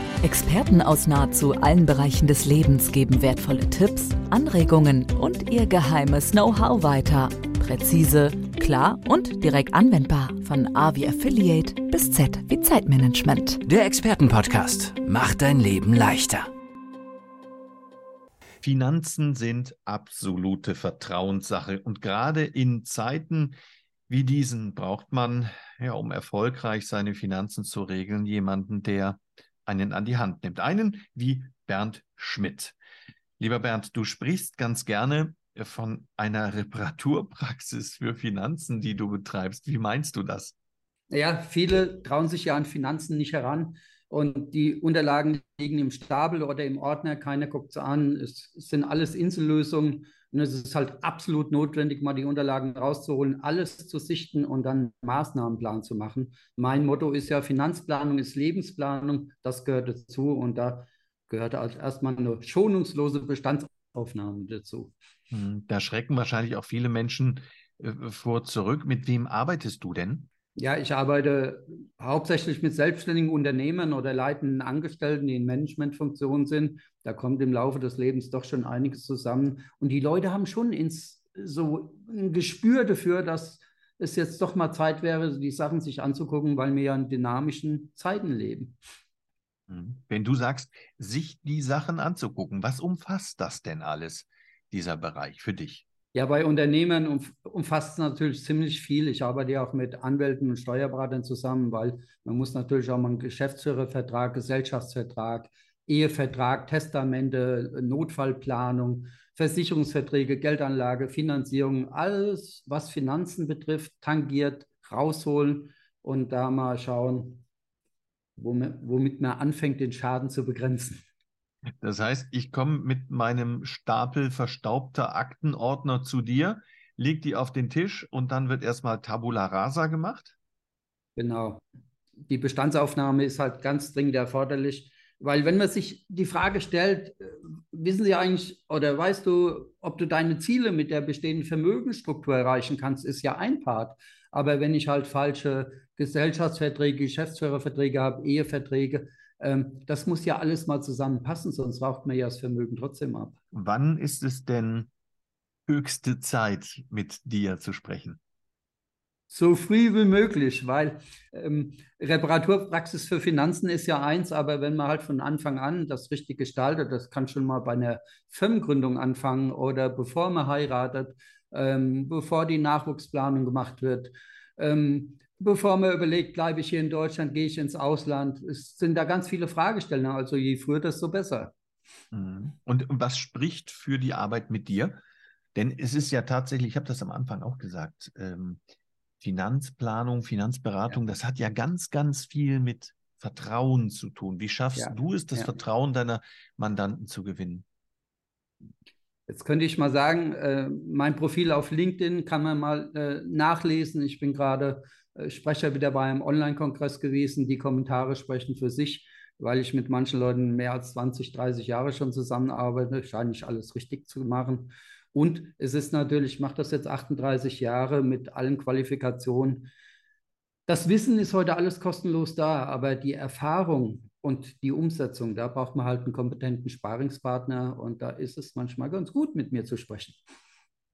Experten aus nahezu allen Bereichen des Lebens geben wertvolle Tipps, Anregungen und ihr geheimes Know-how weiter. Präzise, klar und direkt anwendbar. Von A wie Affiliate bis Z wie Zeitmanagement. Der Expertenpodcast macht dein Leben leichter. Finanzen sind absolute Vertrauenssache und gerade in Zeiten wie diesen braucht man, ja, um erfolgreich seine Finanzen zu regeln, jemanden, der einen an die Hand nimmt. Einen wie Bernd Schmidt. Lieber Bernd, du sprichst ganz gerne von einer Reparaturpraxis für Finanzen, die du betreibst. Wie meinst du das? Ja, viele trauen sich ja an Finanzen nicht heran und die Unterlagen liegen im Stapel oder im Ordner, keiner guckt sie an. Es sind alles Insellösungen und es ist halt absolut notwendig, mal die Unterlagen rauszuholen, alles zu sichten und dann einen Maßnahmenplan zu machen. Mein Motto ist ja, Finanzplanung ist Lebensplanung, das gehört dazu und da gehört als erstmal eine schonungslose Bestandsaufnahme dazu. Hm, da schrecken wahrscheinlich auch viele Menschen äh, vor zurück. Mit wem arbeitest du denn? Ja, ich arbeite hauptsächlich mit selbstständigen Unternehmern oder leitenden Angestellten, die in Managementfunktionen sind. Da kommt im Laufe des Lebens doch schon einiges zusammen. Und die Leute haben schon ins, so ein Gespür dafür, dass es jetzt doch mal Zeit wäre, die Sachen sich anzugucken, weil wir ja in dynamischen Zeiten leben. Hm. Wenn du sagst, sich die Sachen anzugucken, was umfasst das denn alles, dieser Bereich für dich? Ja, bei Unternehmen umfasst es natürlich ziemlich viel. Ich arbeite ja auch mit Anwälten und Steuerberatern zusammen, weil man muss natürlich auch mal einen Geschäftsführervertrag, Gesellschaftsvertrag, Ehevertrag, Testamente, Notfallplanung, Versicherungsverträge, Geldanlage, Finanzierung, alles, was Finanzen betrifft, tangiert, rausholen und da mal schauen, womit man anfängt, den Schaden zu begrenzen. Das heißt, ich komme mit meinem Stapel verstaubter Aktenordner zu dir, leg die auf den Tisch und dann wird erstmal Tabula Rasa gemacht? Genau. Die Bestandsaufnahme ist halt ganz dringend erforderlich, weil wenn man sich die Frage stellt, äh, wissen Sie eigentlich oder weißt du, ob du deine Ziele mit der bestehenden Vermögensstruktur erreichen kannst, ist ja ein Part. Aber wenn ich halt falsche Gesellschaftsverträge, Geschäftsführerverträge habe, Eheverträge, das muss ja alles mal zusammenpassen, sonst raucht man ja das Vermögen trotzdem ab. Wann ist es denn höchste Zeit, mit dir zu sprechen? So früh wie möglich, weil ähm, Reparaturpraxis für Finanzen ist ja eins, aber wenn man halt von Anfang an das richtig gestaltet, das kann schon mal bei einer Firmengründung anfangen oder bevor man heiratet, ähm, bevor die Nachwuchsplanung gemacht wird. Ähm, bevor man überlegt, bleibe ich hier in Deutschland, gehe ich ins Ausland. Es sind da ganz viele Fragestellungen. Also je früher, desto besser. Mhm. Und was spricht für die Arbeit mit dir? Denn es ist ja tatsächlich, ich habe das am Anfang auch gesagt, ähm, Finanzplanung, Finanzberatung, ja. das hat ja ganz, ganz viel mit Vertrauen zu tun. Wie schaffst ja. du es, das ja. Vertrauen deiner Mandanten zu gewinnen? Jetzt könnte ich mal sagen, äh, mein Profil auf LinkedIn kann man mal äh, nachlesen. Ich bin gerade Sprecher wieder bei einem Online-Kongress gewesen. Die Kommentare sprechen für sich, weil ich mit manchen Leuten mehr als 20, 30 Jahre schon zusammenarbeite. Scheine ich alles richtig zu machen. Und es ist natürlich, ich mache das jetzt 38 Jahre mit allen Qualifikationen. Das Wissen ist heute alles kostenlos da, aber die Erfahrung und die Umsetzung, da braucht man halt einen kompetenten Sparingspartner und da ist es manchmal ganz gut, mit mir zu sprechen.